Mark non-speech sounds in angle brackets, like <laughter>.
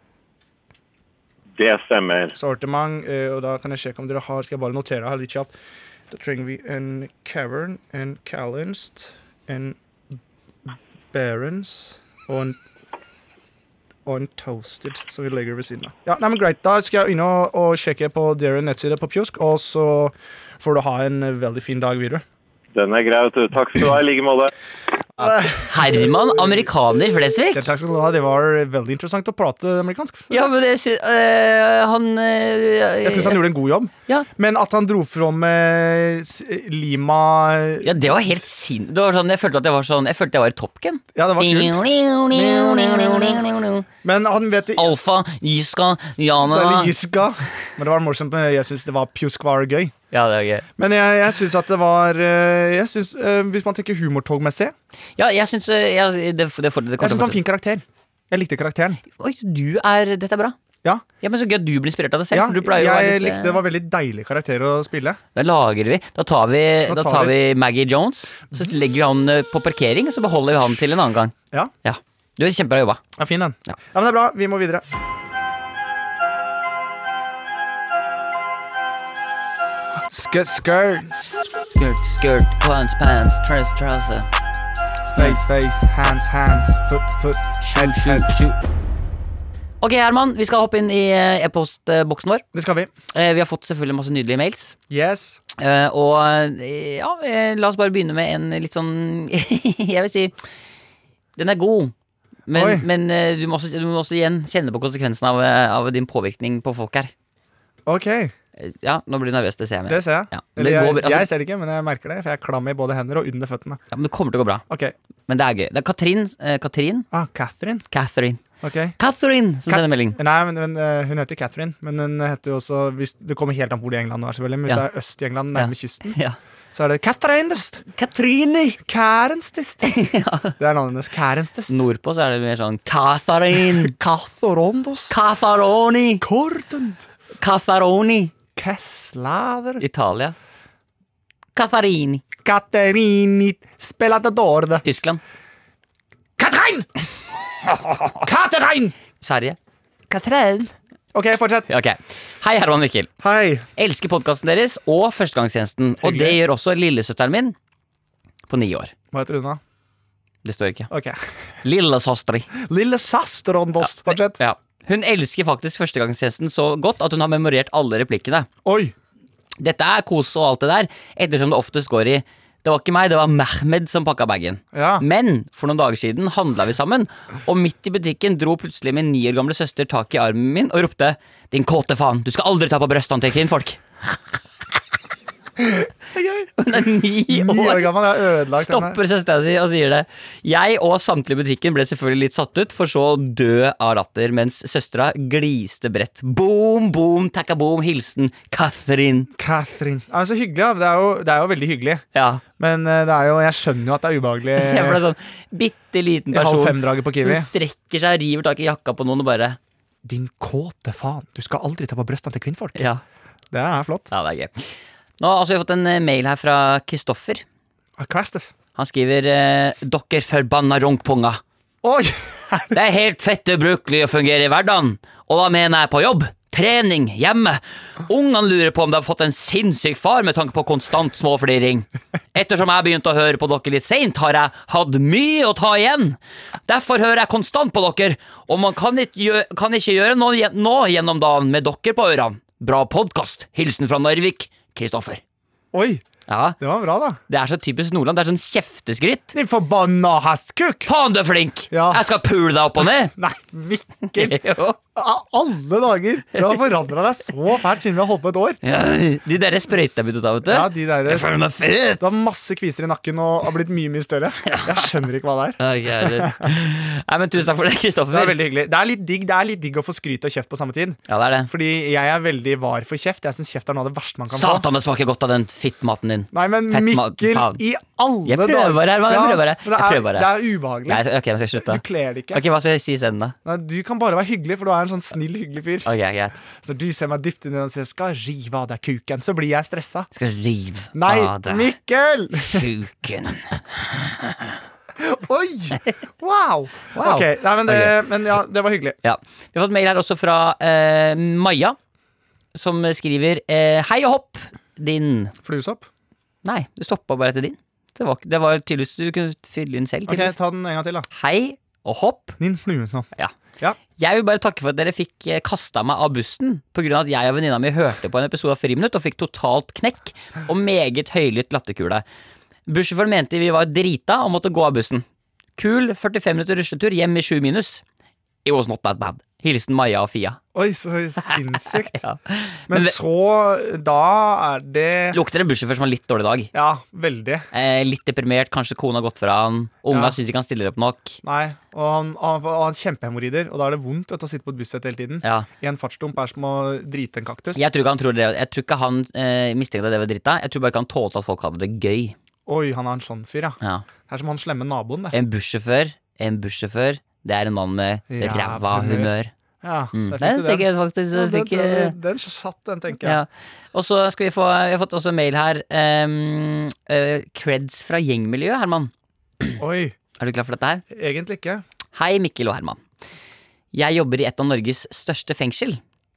det stemmer. Sortiment, eh, og da kan jeg sjekke om dere har Skal jeg bare notere her litt kjapt. Da trenger vi en cavern, en callenst, en barons og en og en toasted, som vi legger ved siden av. Ja, nei, men Greit, da skal jeg inn og, og sjekke på deres nettside på Pjusk, og så får du ha en eh, veldig fin dag videre. Den er grei, vet du. Takk skal du ha i like måte. Herman, amerikaner, Ja, Flesvig. Takk skal du ha, det var eh, veldig interessant å prate amerikansk. Ja, men det sy øh, Han øh, Jeg syns han gjorde en god jobb. Ja. Men at han dro fram eh, s- Lima Ja, det var helt sin... Det var sånn, jeg følte at jeg var sånn Jeg følte jeg var i Top Gun. Ja, det var kult. Men han vet det Alfa, Jyska, Jana Særlig Giska. <laughs> Men det var morsomt. men Jeg syns det var pjusk var gøy. Ja, det er gøy. Men jeg, jeg syns at det var eh, Jeg synes, eh, Hvis man tenker humortogmessig, Ja, jeg syns øh, jeg, det, det, får- det, kommer jeg syns det til å var en fin karakter. Jeg likte karakteren. Oi, du er Dette er bra. Ja, Ja, men Så gøy at du blir inspirert av det selv. ja for du pleier jo å være jeg litt, eh, likte Det var veldig deilig karakter å spille. Da lager vi Da tar vi, Da da tar tar vi Maggie Jones. Så legger vi han eh, på parkering, og så beholder vi han til en annen gang. Ja, Ja. Du er kjempebra jobba. ja Fin, den. Ja. Ja. men det er bra. Vi må videre. Sk skirt, Skirt, skirt, pants, pants, trous, trouser. face, face, hands, hands, foot, foot, head, head. Ok, Herman, vi skal hoppe inn i eh, e-postboksen vår. Det skal vi. Eh, Vi har fått selvfølgelig masse nydelige mails. Yes. Eh, Og eh, ja, eh, la oss bare begynne med en litt sånn <laughs> Jeg vil si Den er god. Oi. Men, men eh, du, må også, du må også igjen kjenne på konsekvensen av, eh, av din påvirkning på folk her. Ok, Eh, Ja, nå blir du nervøs, det ser jeg med. det ser jeg. Ja, men Eller det går jeg, bra, altså- jeg ser det ikke, men jeg merker det, for jeg er klam i både hender og under føttene. Ja, men det kommer til å gå bra. Ok, Men det er gøy. Det er Katrin, eh, Katrin, ah, Catherine. Catherine Ok. Catherine som Kat- sender melding. Nei, men, men eh, hun heter Catherine, men hun heter jo også hvis, Det kommer helt an på hvor i England du er, selvfølgelig, men hvis Ja. det er øst i England, nærme Ja. kysten, Ja. så er det Catherindest! Katrine! <laughs> Kærenstest! Det er navnet hennes. Kærenstest. Nordpå så er det mer sånn Catherine! Kathorondos. Catharoni! Kordund. Caffaroni. Kesslaver Italia. Caffarini. Katerini Spelatadorde Tyskland. <laughs> Katrin! Katrin! Sverige. Katrin! OK, fortsett. Ja, Ok. Hei, Herman Mikkel. Hei. Elsker podkasten deres og Førstegangstjenesten. Og det Hyggelig. gjør også lillesøsteren min på ni år. Hva heter hun, da? Det står ikke. Ok. Lillesøsteri. Lille Sastrondost. Fortsett. Ja. Hun elsker faktisk Førstegangstjenesten så godt at hun har memorert alle replikkene. Oi. Dette er kos og alt det der, ettersom det oftest går i det var ikke meg, det var Mehmed som pakka bagen. Ja. Men for noen dager siden handla vi sammen, og midt i butikken dro plutselig min ni år gamle søster tak i armen min og ropte 'Din kåte faen, du skal aldri ta på brysthåndtaket til kvinnfolk'. Det er gøy. Hun er ni <laughs> Ni år år! gammel, jeg har ødelagt henne. Stopper søstera si og sier det. Jeg og samtlige i butikken ble selvfølgelig litt satt ut, for så å dø av latter, mens søstera gliste bredt. Boom, boom, takka boom, hilsen Catherine. Catherine. Ja, men så hyggelig, da. Det er jo, det er jo veldig hyggelig. Ja. Men eh, det er jo, jeg skjønner jo at det er ubehagelig. <laughs> Jeg ser for deg sånn bitte liten I Eh, halv person fem-draget på Kiwi. som strekker seg og river tak i jakka på noen og bare Din kåte faen. Du skal aldri ta på brystene til kvinnfolk. Ja, Det er flott. ja det er gøy. Nå har altså, vi fått en eh, mail her fra Kristoffer. Ah, Crastoff. Han skriver eh, 'Dokker forbanna runkpunga'. Oi! <laughs> Det er helt fett ubrukelig å fungere i hverdagen. Og da mener jeg på jobb, trening, hjemme. Ungene lurer på om de har fått en sinnssyk far med tanke på konstant småfliring. Ettersom jeg begynte å høre på dere litt seint, har jeg hatt mye å ta igjen. Derfor hører jeg konstant på dere, og man kan ikke gjøre, kan ikke gjøre noe gjen- nå gjennom dagen med dere på ørene. Bra podkast. Hilsen fra Narvik. Kristoffer. Oi! Ja, Det var bra, da. Det er så typisk Nordland. Det er sånn kjefteskryt. Din forbanna hastkuk! Faen, du er flink! Ja. Jeg skal pule deg opp og <laughs> ned. Nei, Mikkel! Jo. Av Alle dager! Du har forandra deg så fælt siden vi har holdt på et år. Ja, de der sprøytene jeg begynte å ta, vet du. Ja, de der, Jeg føler meg fet! du har masse kviser i nakken og har blitt mye mye større. Jeg skjønner ikke hva det er. Ja, jævlig. Nei, men Tusen takk for det, Det er Kristoffer. veldig hyggelig Det er litt digg, det er litt digg å få skryt og kjeft på samme tid. Ja, det er det. Fordi jeg er veldig var for kjeft. Jeg syns kjeft er noe av det verste man kan få. Satan, det smaker godt av den fittmaten din. Nei, men Fett mat, Mikkel, faen. i alle Jeg prøver dager- bare, Herman, jeg prøver bare. men det, Jeg er, prøver bare. det er ubehagelig. Nei, så- ok, men skal jeg slutte? du kler det ikke. Ok, Hva skal jeg si isteden, da? Nei, du kan bare være hyggelig, for du er en sånn snill, hyggelig fyr. Ok, greit. Så du ser meg dypt inn i den og sier 'skal rive av deg kuken', så blir jeg stressa. Jeg skal rive Nei, av deg Mikkel! kuken. Oi! Wow. <laughs> Wow. Ok, nei, men, det, men ja, det var hyggelig. Ja. Vi har fått mail her også fra eh, Maja, som skriver eh, Hei og hopp, din Fluesopp? Nei, du stoppa bare etter din. Det var, det var tydeligvis Du kunne fylle inn selv. Ok, tydeligvis. ta den en gang til, da. Hei og hopp. Din fluesopp. Ja. Ja. Jeg vil bare takke for at dere fikk kasta meg av bussen pga. at jeg og venninna mi hørte på en episode av Friminutt og fikk totalt knekk og meget høylytt latterkule. Bussjåføren mente vi var drita og måtte gå av bussen. Kul 45 minutter rusletur hjem i 7 minus. It was not that bad. Hilsen Maja og Fia. Oi, så sinnssykt. <laughs> Ja. Men Men det- så Da er det Lukter en bussjåfør som har litt dårlig dag. Ja, veldig. Eh, litt deprimert, kanskje kona har gått fra han. Unga Ja. syns ikke han stiller opp nok. Nei, og han, han, han kjempehemoroider, og da er det vondt vet, du, å sitte på et bussett hele tiden. Ja. I en fartsdump er som å drite en kaktus. Jeg tror ikke han, tror det, jeg tror ikke han eh, mistenkte at det var drita. Jeg tror bare ikke han tålte at folk hadde det gøy. Oi, han er en sånn fyr, ja. Ja. Det er som han slemme naboen, det. En bussjåfør En bussjåfør Det er en mann med Ja, ræva humør. humør Ja, mm. det Den fikk du tenker den. jeg faktisk Ja, jeg den, fikk, eh, den, den satt, den, tenker jeg. ja. Og så skal vi få Vi har fått også mail her ehm, eh, Creds fra gjengmiljø, Herman Oi. Er du klar for dette her? Egentlig ikke. Hei Mikkel og Herman Jeg jobber i et av Norges største fengsel